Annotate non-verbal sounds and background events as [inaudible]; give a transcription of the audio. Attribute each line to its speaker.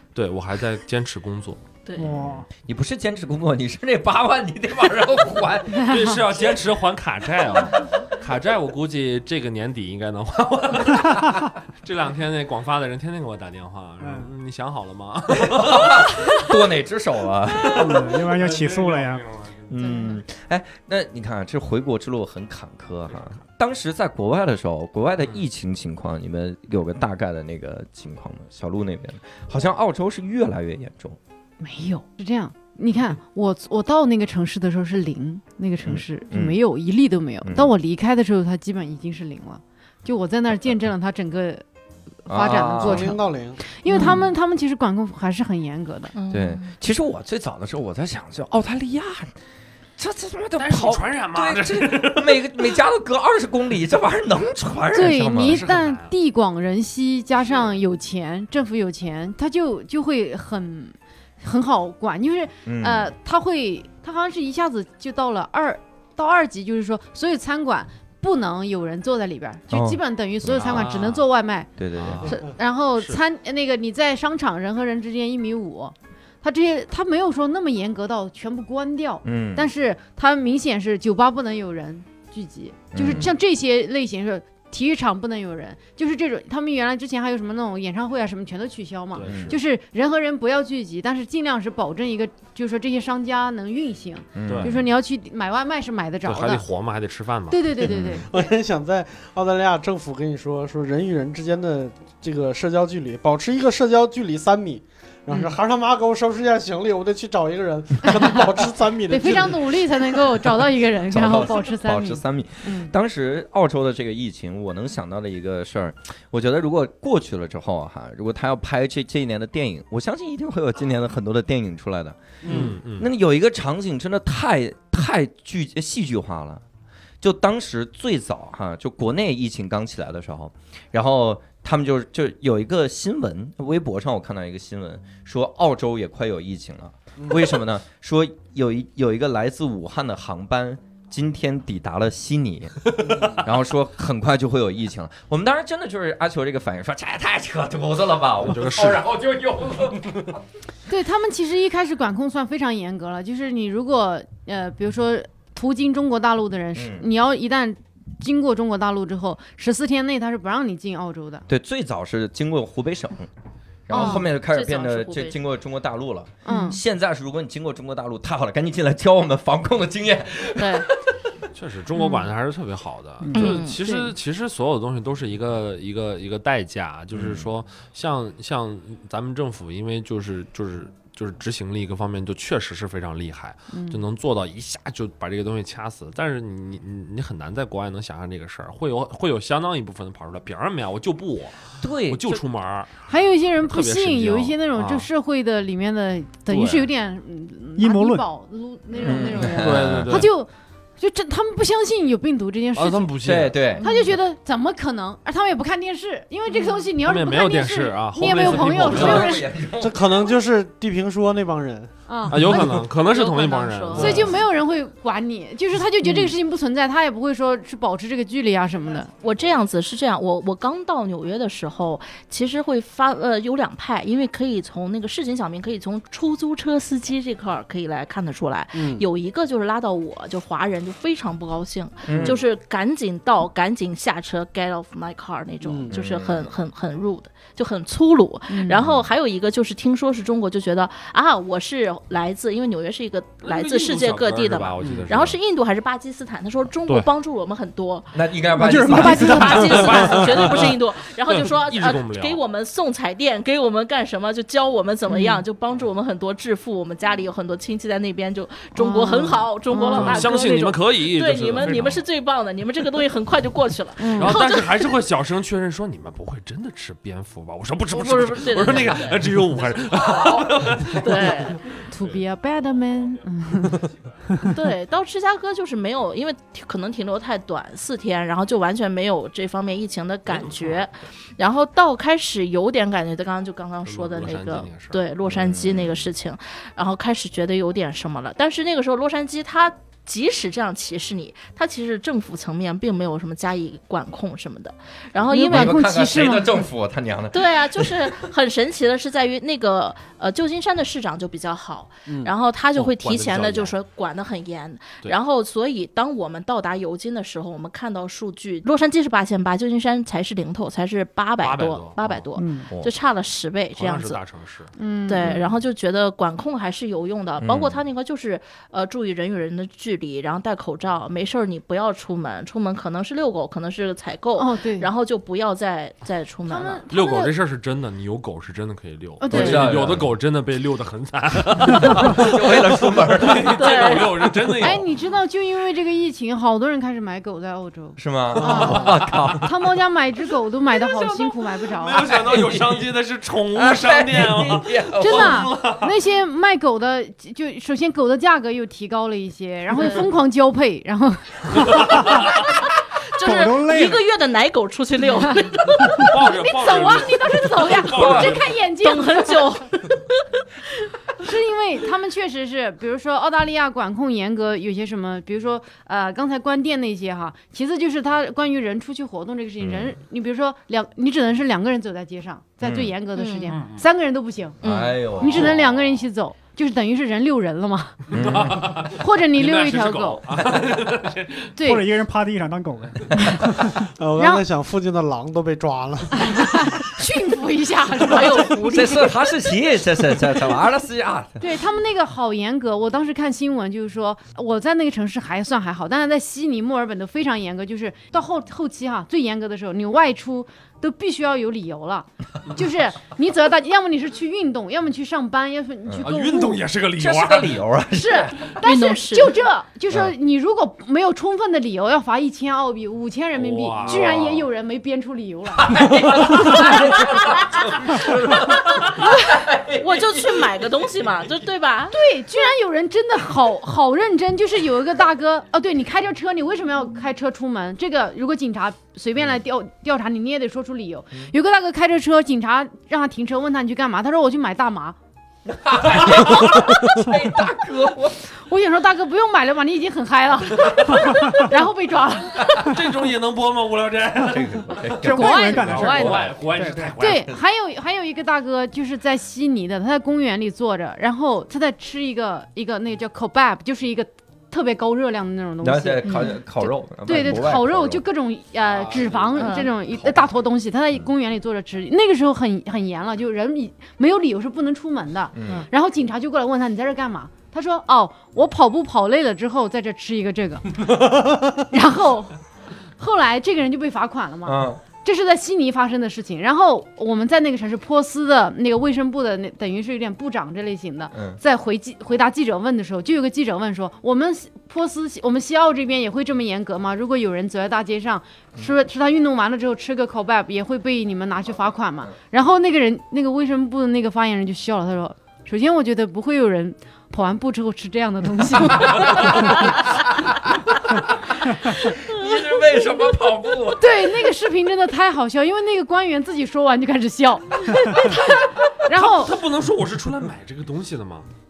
Speaker 1: 对我还在坚持工
Speaker 2: [laughs]
Speaker 1: 作，
Speaker 3: 对
Speaker 4: 哇，
Speaker 5: 你不是坚持工作，你是那八万你得往上还。
Speaker 1: 对，是要坚持还卡债
Speaker 2: [laughs]
Speaker 1: 啊。卡债我估计这个年底应该能还完。
Speaker 2: [laughs]
Speaker 1: 这两天那广发的人天天给我打电话，说
Speaker 2: 嗯
Speaker 1: 嗯你想好了吗？
Speaker 5: 剁哪只手了？
Speaker 6: 嗯要不然要起诉了呀。。
Speaker 5: 嗯，哎，那你看啊这回国之路很坎坷哈。当时在国外的时候，国外的疫情情况，你们有个大概的那个情况吗？小鹿那边好像澳洲是越来越严重。
Speaker 2: 没有，是这样。
Speaker 5: 嗯
Speaker 2: 你看，我我到那个城市的时候是零，那个城市就
Speaker 5: 嗯
Speaker 2: 没有一例都没有
Speaker 5: 嗯。
Speaker 2: 当我离开的时候，它基本已经是零了。就我在那儿见证了它整个发展的
Speaker 5: 啊嗯
Speaker 2: 过
Speaker 4: 从
Speaker 2: 程
Speaker 4: 零，到零，
Speaker 2: 因为他们他们其实管控还是很严格的。
Speaker 3: 嗯
Speaker 5: 对，其实我最早的时候，我在想，就哦澳大利亚，这这他妈的
Speaker 1: [laughs] 但是
Speaker 5: 跑
Speaker 1: 哎你传染吗？
Speaker 5: 对，这每个每家都隔二十公里，这玩意儿能传染
Speaker 2: 对
Speaker 5: 上吗？
Speaker 2: 你一
Speaker 1: 是很
Speaker 2: 旦
Speaker 1: 难
Speaker 2: 地广人稀，加
Speaker 5: 嗯
Speaker 2: 上有钱，政府有钱，他就就会很很好管，就是
Speaker 5: 嗯
Speaker 2: 呃，他会，他好像是一下子就到了二到二级，就是说，所有餐馆不能有人坐在里边儿，就
Speaker 5: 哦嗯
Speaker 2: 基本等于所有餐馆只
Speaker 1: 啊
Speaker 2: 能做外卖。
Speaker 5: 对对对，
Speaker 2: 是啊然后
Speaker 1: 是
Speaker 2: 餐呃那个你在商场人和人之间一米五，他这些他没有说那么严格到全部关掉，
Speaker 5: 嗯，
Speaker 2: 但是他明显是酒吧不能有人聚集，就是
Speaker 5: 嗯
Speaker 2: 像这些类型是。体育场不能有人，就是这种。他们原来之前还有什么那种演唱会啊什么，全都取消嘛。
Speaker 5: 嗯
Speaker 1: 对，
Speaker 2: 就是是人和人不要聚集，但是尽量是保证一个，就是说这些商家能运行，
Speaker 5: 嗯
Speaker 1: 对
Speaker 2: 就是说你要去买外卖是买得
Speaker 1: 对
Speaker 2: 着
Speaker 1: 还得
Speaker 2: 的。
Speaker 1: 活嘛，还得吃饭嘛。
Speaker 2: 对对对对对，
Speaker 4: 我真想在澳大利亚政府跟你说，说人与人之间的这个社交距离，保持一个社交距离三米，然后说孩儿他妈给我收拾一下行李，我得去找一个人跟他保持三米的
Speaker 2: 得
Speaker 4: 距
Speaker 2: 非
Speaker 4: 离。
Speaker 2: 常努力才能够找到一个人，
Speaker 5: 找到
Speaker 2: 然后保持三
Speaker 5: 保
Speaker 2: 米
Speaker 5: 持。三米。
Speaker 2: 嗯，
Speaker 5: 当时澳洲的这个疫情，我能想到的一个事儿，我觉得如果过去了之后啊哈、如果他要拍这这一年的电影，我相信一定会有今年的很多的电影出来的。
Speaker 1: 嗯嗯，
Speaker 5: 那有一个场景真的太太剧戏剧化了，就当时最早哈、就国内疫情刚起来的时候，然后他们就就有一个新闻，微博上我看到一个新闻说澳洲也快有疫情了，为什么呢？说有一有一个来自武汉的航班。今天抵达了悉尼，然后说很快就会有疫情了。我们当时真的就是阿球这个反应，说这也太扯犊子了吧！我
Speaker 1: 觉
Speaker 5: 就
Speaker 1: 得是
Speaker 5: 说，然后就有了。
Speaker 2: 对他们其实一开始管控算非常严格了，就是你如果呃，比如说途经中国大陆的人，是
Speaker 5: 嗯
Speaker 2: 你要一旦经过中国大陆之后，十四天内他是不让你进澳洲的。
Speaker 5: 对，最早是经过湖北省，然后
Speaker 2: 哦
Speaker 5: 后面就开始
Speaker 3: 最早
Speaker 5: 变
Speaker 3: 是
Speaker 5: 得
Speaker 3: 湖
Speaker 5: 这
Speaker 3: 北
Speaker 5: 经过中国大陆了。
Speaker 2: 嗯，
Speaker 5: 现在是如果你经过中国大陆，太好了，赶紧进来教我们防控的经验。
Speaker 2: [laughs]
Speaker 3: 对，
Speaker 1: 确实中国管的还是特别好的。
Speaker 4: 嗯
Speaker 1: 就是
Speaker 3: 嗯
Speaker 1: 其实其实所有的东西都是一个一个一个代价，就是说像像咱们政府，因为就是就是。就是执行力各方面就确实是非常厉害，
Speaker 2: 嗯
Speaker 1: 就能做到一下就把这个东西掐死。但是你你你很难在国外能想象这个事儿，会有会有相当一部分人跑出来，凭什么呀？啊我就不，
Speaker 5: 对
Speaker 1: 我就出门儿，
Speaker 2: 还有一些人
Speaker 1: 特
Speaker 2: 不
Speaker 1: 别神
Speaker 2: 信，
Speaker 1: 经
Speaker 2: 有一些那种
Speaker 1: 啊
Speaker 2: 就社会的里面的，等于是
Speaker 1: 对
Speaker 2: 有点嗯
Speaker 6: 阴谋论
Speaker 2: 拿低保撸那种那种
Speaker 1: 对
Speaker 2: 人，
Speaker 1: 对对，
Speaker 2: 他就就真他们不相信有病毒这件事
Speaker 1: 啊，他
Speaker 2: 情，
Speaker 1: 们不信，
Speaker 5: 对对，
Speaker 2: 他就觉得怎么可能？而他们也不看电视，因为这个东西你要
Speaker 1: 他
Speaker 2: 是
Speaker 1: 们
Speaker 2: 不
Speaker 1: 也没有
Speaker 2: 看电
Speaker 1: 电视啊
Speaker 2: 你也没有朋友，
Speaker 1: homeless
Speaker 2: 没有人
Speaker 4: 这可能就是地平说那帮人，
Speaker 2: 啊
Speaker 1: 啊，有可能，可能是同一帮人
Speaker 3: 有可，能是
Speaker 2: 所以就没有人会管你，就是他就觉得这个事情不存在，他也不会说去保持这个距离啊什么的。
Speaker 3: 我这样子是这样，我我刚到纽约的时候，其实会发呃有两派，因为可以从那个市井小民，可以从出租车司机这块儿可以来看得出来，
Speaker 4: 嗯，
Speaker 3: 有一个就是拉到我，就华人就非常不高兴，
Speaker 5: 嗯
Speaker 3: 就是赶紧到，赶紧下车，get off my car 那种，
Speaker 4: 嗯
Speaker 3: 就是很很很 rude，就很粗鲁。
Speaker 2: 嗯
Speaker 3: 然后还有一个就是听说是中国，就觉得啊，我是来自，因为纽约是一个来自世界各地的嘛
Speaker 1: 吧，。我记得。
Speaker 3: 然后是印度还是巴基斯坦？他说中国
Speaker 1: 对
Speaker 3: 帮助了我们很多，
Speaker 5: 那应该
Speaker 6: 啊
Speaker 5: 把
Speaker 4: 就是
Speaker 5: 把
Speaker 4: 巴
Speaker 5: 基斯
Speaker 3: 巴基
Speaker 1: [laughs]
Speaker 3: 斯坦绝对不是印度。然后就说
Speaker 1: 一直
Speaker 3: 啊
Speaker 1: 动不了，
Speaker 3: 给我们送彩电，给我们干什么？就教我们怎么
Speaker 1: 嗯
Speaker 3: 样，就帮助我们很多致富。我们家里有很多亲戚在那边，就中国很好，中国老大哥
Speaker 1: 嗯相信
Speaker 3: 那
Speaker 1: 你们
Speaker 3: 种。
Speaker 1: 可以，
Speaker 3: 对
Speaker 1: 就是
Speaker 3: 你们，
Speaker 1: 非
Speaker 3: 你们
Speaker 1: 常
Speaker 3: 是最棒的，你们这个东西很快就过去了。
Speaker 1: 然后但是还是会小声确认说你们不会真的吃蝙蝠吧？我说不吃
Speaker 3: 不
Speaker 1: 吃
Speaker 3: 不
Speaker 1: 不
Speaker 3: 不
Speaker 1: 吃，
Speaker 3: 对
Speaker 1: [laughs] 我说那
Speaker 3: 对
Speaker 1: 个呃只有武汉人，
Speaker 3: 对
Speaker 2: To be a bad man，嗯
Speaker 3: 对，到芝加哥就是没有，因为可能停留太短，四天，然后就完全没有这方面疫情的感觉。然后到开始有点感觉，就刚刚就刚刚说的
Speaker 1: 嗯洛
Speaker 3: 那
Speaker 1: 杉矶
Speaker 3: 个
Speaker 1: 那个事儿
Speaker 3: 对洛杉矶那个
Speaker 1: 嗯
Speaker 3: 事情，然后开始觉得有点什么了。但是那个时候洛杉矶它。即使这样歧视你，它其实政府层面并没有什么加以管控什么的。然后因为
Speaker 2: 没有管
Speaker 5: 你们
Speaker 2: 控
Speaker 5: 看
Speaker 2: 歧
Speaker 5: 看
Speaker 2: 视
Speaker 5: 谁
Speaker 2: 吗
Speaker 5: 的政府，他
Speaker 2: [laughs]
Speaker 5: 娘的！
Speaker 3: 对啊，就是很神奇的是在于那个呃旧金山的市长就比较好，
Speaker 4: 嗯
Speaker 3: 然后他就会
Speaker 1: 哦管
Speaker 3: 提
Speaker 1: 得
Speaker 3: 前
Speaker 1: 比较
Speaker 3: 的就
Speaker 1: 严
Speaker 3: 说管得很严，
Speaker 1: 对
Speaker 3: 然后所以当我们到达尤金的时候，我们看到数据，洛杉矶是八千八，旧金山才是零头，才是八百
Speaker 1: 800
Speaker 3: 多
Speaker 1: 多，
Speaker 3: 八百多，
Speaker 6: 嗯，
Speaker 5: 哦
Speaker 3: 就差了十倍这
Speaker 1: 同
Speaker 3: 样
Speaker 1: 样是
Speaker 3: 子。
Speaker 1: 大城市，
Speaker 2: 嗯，
Speaker 3: 对，然后就觉得管控还是有用的，包括
Speaker 5: 嗯
Speaker 3: 他那个就是呃，注意人与人的距离，然后戴口罩，没事儿你不要出门，出门可能是遛狗，可能是采购，
Speaker 2: 哦对，
Speaker 3: 然后就不要再再出门
Speaker 2: 他
Speaker 3: 了
Speaker 2: 们。
Speaker 1: 遛狗这事儿是真的，你有狗是真的可以遛，
Speaker 2: 哦对
Speaker 1: 我记
Speaker 5: 对
Speaker 1: 得有的狗真的被遛得很惨，
Speaker 5: 就为了出门儿。
Speaker 2: [laughs]
Speaker 3: [laughs]
Speaker 1: 见狗遛是真的
Speaker 2: 哎，
Speaker 1: 有。
Speaker 2: 你知道就因为这个疫情，好多人开始买狗在欧
Speaker 1: [laughs]
Speaker 2: 洲
Speaker 5: 是吗？
Speaker 2: 我靠！他们家买只狗都买的好辛苦，买不着啊
Speaker 1: 没。有想到有商机的是宠物
Speaker 3: 哎
Speaker 1: 商店
Speaker 5: 哎
Speaker 1: 啊！
Speaker 5: [laughs]
Speaker 2: 嗯真的， [laughs] 那些卖狗的，就就首先狗的价格又提高了一些，然后
Speaker 3: 对
Speaker 2: 疯狂交配，然后
Speaker 3: 就
Speaker 6: 狗
Speaker 3: 是
Speaker 6: 都累了
Speaker 3: 一个月的奶狗出去遛，
Speaker 1: 抱着抱
Speaker 2: 走啊
Speaker 1: 着，
Speaker 2: 你倒是走呀，
Speaker 1: 抱着
Speaker 2: 睁开眼睛。
Speaker 3: [laughs] 等很久。
Speaker 2: [laughs] 是因为他们确实是，比如说澳大利亚管控严格，有些什么，比如说呃，刚才关店那些哈。其次就是他关于人出去活动这个事情，
Speaker 5: 嗯
Speaker 2: 人你比如说两，你只能是两个人走在街上，在最
Speaker 5: 嗯
Speaker 2: 严格的时间，
Speaker 6: 嗯嗯
Speaker 2: 三个人都不行，
Speaker 3: [laughs] 嗯
Speaker 5: 哎呦，
Speaker 2: 你只能两个人一起走。就是等于是人遛人了嘛，
Speaker 5: 嗯
Speaker 2: [laughs] 或者你遛一
Speaker 1: 原来
Speaker 2: 条
Speaker 1: 是只狗，
Speaker 2: 对
Speaker 6: 或者一个人趴地上当狗呗。
Speaker 4: 呃我
Speaker 2: 然
Speaker 4: 刚
Speaker 2: 后
Speaker 4: 才想附近的狼都被抓 [laughs] 了，
Speaker 2: 驯服一
Speaker 1: [laughs]
Speaker 2: 下，是吧？
Speaker 5: 这是哈士奇，这是这这玩意儿是啊，
Speaker 2: 对他们那个好严格，我当时看新闻就是说，我在那个城市还算还好，但是在悉尼、墨尔本都非常严格，就是到后后期哈、最严格的时候，你外出都必须要有理由
Speaker 1: [laughs]
Speaker 2: 了，就是你只要大，要么你是去运动，要么去上班，要么你去
Speaker 1: 啊，
Speaker 2: 购物，
Speaker 1: 运动也是个理由
Speaker 5: 这是
Speaker 1: 啊。
Speaker 5: 个理由啊，
Speaker 2: 是，但
Speaker 3: 运动
Speaker 2: 是
Speaker 3: 是
Speaker 2: 就这，就说你如果没有充分的理由，要罚一千澳币，五千人民币
Speaker 1: 哇，
Speaker 2: 居然也有人没编出理由来。
Speaker 1: 哎
Speaker 3: 我就去买个东西嘛，就对吧？
Speaker 2: 对，居然有人真的好 [laughs] 好认真，就是有一个大哥，哦，对你开着车，你为什么要开车出门？这个如果警察随便来调调查你，你也得说出理由。有个大哥开着车，警察让他停车，问他你去干嘛？他说我去买
Speaker 5: [laughs]
Speaker 2: 大麻。
Speaker 5: 大哥，我
Speaker 2: [laughs] 我想说大哥不用买了吧，你已经很
Speaker 5: [laughs]
Speaker 2: 嗨了，然后被抓了。
Speaker 1: [laughs] 这种也能播吗？无聊斋。
Speaker 5: 这个
Speaker 6: 这
Speaker 2: 国
Speaker 6: 外国
Speaker 2: 外
Speaker 6: 人
Speaker 2: 的
Speaker 6: 干的事
Speaker 1: 国
Speaker 6: 儿，
Speaker 1: 外，国外是太国外
Speaker 2: 对，
Speaker 1: [laughs]
Speaker 2: 还有还有一个大哥就是在悉尼的，他在公园里坐着，然后他在吃一个一个那个叫 kebab，就是一个特别高热量的那种
Speaker 5: 然
Speaker 2: 东
Speaker 5: 后
Speaker 2: 西。嗯
Speaker 5: 再烤烤肉，
Speaker 2: 对对，
Speaker 5: 国外
Speaker 2: 烤肉就各种呃
Speaker 1: 啊
Speaker 2: 脂肪
Speaker 3: 嗯
Speaker 2: 这种一
Speaker 1: 烤肉
Speaker 2: 大坨东西，他在公园里坐着吃。那个时候很很严了，就人已没有理由是不能出门的。
Speaker 5: 嗯
Speaker 2: 然后警察就过来问他：“你在这儿干嘛？”他说：“哦，我跑步跑累了之后，在这吃一个这个。” [laughs] 然后后来这个人就被罚款了嘛。
Speaker 5: 啊，
Speaker 2: 这是在悉尼发生的事情。然后我们在那个城市波斯的那个卫生部的那等于是有点部长这类型的，
Speaker 5: 嗯
Speaker 2: 在回记回答记者问的时候，就有个记者问说，我们西波斯我们西澳这边也会这么严格吗？如果有人走在大街上吃
Speaker 5: 嗯
Speaker 2: 吃他运动完了之后吃个 kebab，也会被你们拿去罚款吗
Speaker 5: 嗯？
Speaker 2: 然后那个人那个卫生部的那个发言人就笑了，他说，首先我觉得不会有人。跑完步之后吃这样的东西，
Speaker 5: [laughs] 你是为什么跑步？
Speaker 2: 对那个视频真的太好笑，因为那个官员自己说完就开
Speaker 5: [laughs]
Speaker 2: 始笑， [laughs] 然后
Speaker 3: 哦
Speaker 1: 他不能说我是出来买这个东西的吗？